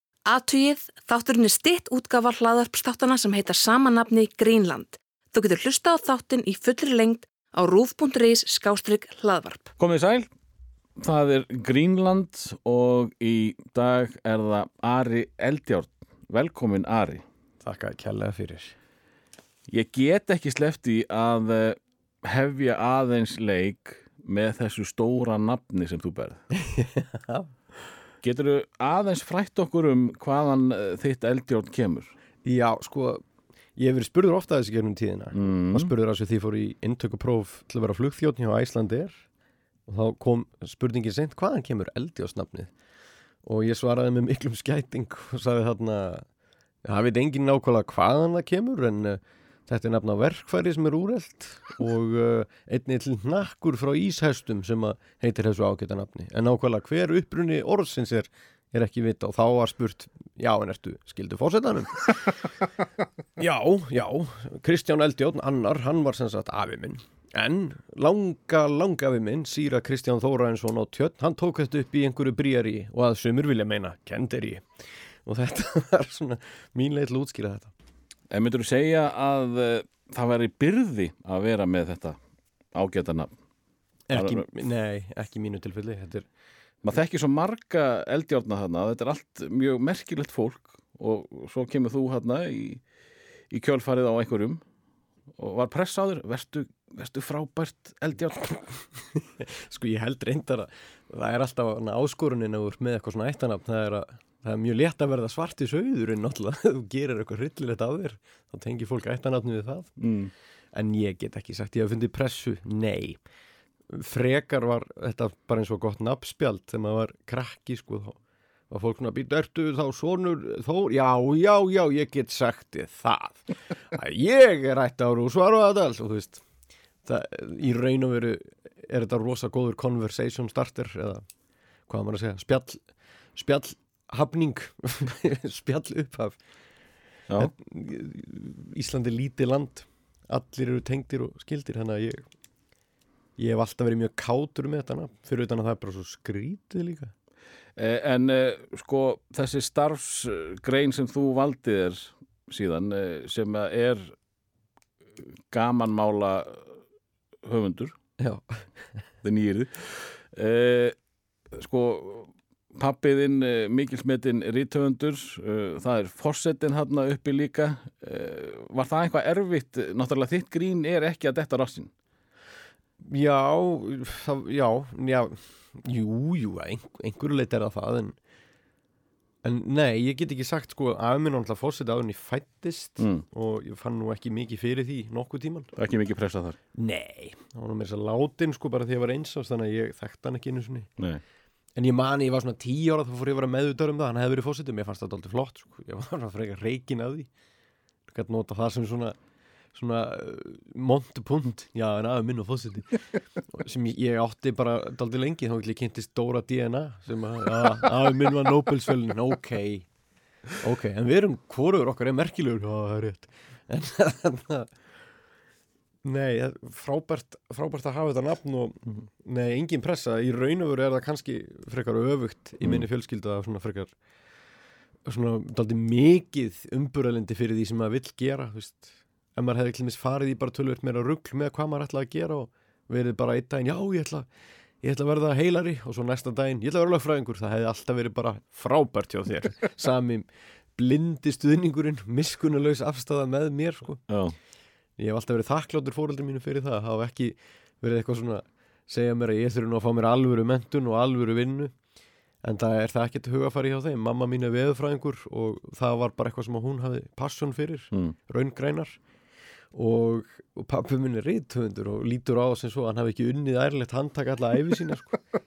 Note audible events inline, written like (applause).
Atugið, þátturinn er stitt útgafa hlaðarpstáttana sem heitar samanapni Greenland. Þú getur hlusta á þáttin í fullri lengt á rúf.is skástrygg hlaðvarp. Komið sæl, það er Greenland og í dag er það Ari Eldjárn. Velkomin Ari. Þakka kærlega fyrir. Ég get ekki slefti að eh, hefja aðeins leik með þessu stóra nafni sem þú berð. (laughs) Getur þú aðeins frætt okkur um hvaðan eh, þitt eldjórn kemur? Já, sko, ég hef verið spurður ofta þessi gegnum tíðina. Mm. Það spurður að því fór í inntökupróf til að vera flugþjóðn hjá Æslandir og þá kom spurningin sent hvaðan kemur eldjóðsnafnið og ég svaraði með miklum skæting og sagði þarna það veit engin nákvæmlega hvaðan það kemur en uh, þetta er nafna verkfæri sem er úrelt og (laughs) uh, einnig til nakkur frá íshestum sem heitir þessu ágæta nafni. En nákvæmlega hver upprunni orðsins er er ekki vita og þá var spurt já en ertu skildu fórsetanum (laughs) já, já Kristján Eldjón, annar, hann var sem sagt afi minn. En langa, langa afi minn, síra Kristján Þóraðinsson á tjörn, hann tók þetta upp í einhverju bríari og að sömur vilja meina kenderi og þetta (laughs) var svona mín leið til útskýra þetta En myndur þú segja að uh, það væri byrði að vera með þetta ágæta nafn? ekki, Nei, ekki mínu tilfelli er, Maður þekkir svo marga eldjárna þarna, þetta er allt mjög merkilegt fólk og svo kemur þú hérna í, í kjölfarið á einhverjum og var press á verstu frábært eldjárn? (laughs) sko ég held reyndar að það er alltaf áskorunin að þú ert með eitthvað svona eittanafn það er, að, það er mjög létt að verða svart í en náttúrulega (laughs) þú gerir eitthvað hryllilegt á þér þá tengir fólk eittanafni við það. Mm. en ég get ekki sagt, ég hef fundið pressu nei, frekar var þetta bara eins og gott nafnspjald þegar maður var krakki sko þá var fólk svona býta, ertu þá sonur Þór, já, já, já, ég get sagt þið það, (laughs) að ég er ætti ára og svara þetta alls og þú veist það, í raun og veru er þetta rosa góður conversation starter eða hvað maður að segja, spjall spjall hafning (laughs) spjall upphaf Íslandi lítið land allir eru tengdir og skildir þannig að ég ég hef alltaf verið mjög kátur með þetta fyrir utan að það er bara svo skrítið líka. Eh, en eh, sko þessi starfsgrein sem þú valdið er síðan eh, sem er gamanmála höfundur. Já, það nýrði eh, sko pappiðinn eh, mikilsmetinn rítöfundur eh, það er fossetin hann uppi líka. Eh, var það eitthvað erfitt? Náttúrulega þitt grín er ekki að detta rassin já, það, já, já jú, jú, ein, einhverju leit er það það en, en nei, ég get ekki sagt sko að minn fórseti áður en ég fættist mm. og ég fann nú ekki mikið fyrir því nokkuð tíman ekki mikið pressa þar nei, það var nú mér að látin sko bara því að ég var eins ást þannig að ég þekkt hann ekki einu sinni Nei. En ég mani, ég var svona tíu ára þá fór ég að vera meðutar um það, hann hefði verið fósitum, ég fannst það alltaf flott, sko. ég var svona frekar reikin að því. Ég gæti nota það sem svona, svona uh, montupunt, já en aðeins minn og fósiti, sem ég, átti bara alltaf lengi, þá ekki kynntist Dóra DNA, sem aðeins minn var Nobelsfjölin, ok, ok, en við erum, hvorur okkar er merkilegur, já það er rétt, en þannig (laughs) að, Nei, frábært, frábært að hafa þetta nafn og nei, engin pressa, í raun og veru er það kannski frekar öfugt í minni fjölskyldu að svona frekar svona daldi mikið umburðalindi fyrir því sem maður vill gera, þú veist ef maður hefði klímis farið í bara tölvöld meira rugl með hvað maður ætlaði að gera og verið bara einn daginn, já, ég ætla, ég ætla að verða heilari. Og svo næsta daginn, ég ætla að vera lögfræðingur. Það hefði alltaf verið bara frábært hjá þér. (laughs) Sami blindi stuðningurinn miskunnulaus afstæða með mér, sko. Já. ég hef alltaf verið þakkláttur fóröldur mínu fyrir það. Hafa ekki verið eitthvað svona segja mér að ég þurfi nú að fá mér alvöru mentun og alvöru vinnu. En það er það ekkert hugafæri hjá þeim. Mamma mín er veðurfræðingur og það var bara eitthvað sem hún hafi passion fyrir Mm. raungreinar og, og pappi minn er reythöfundur og lítur á sem svo hann hafi ekki unnið ærlegt handtak alla æfi sína sko.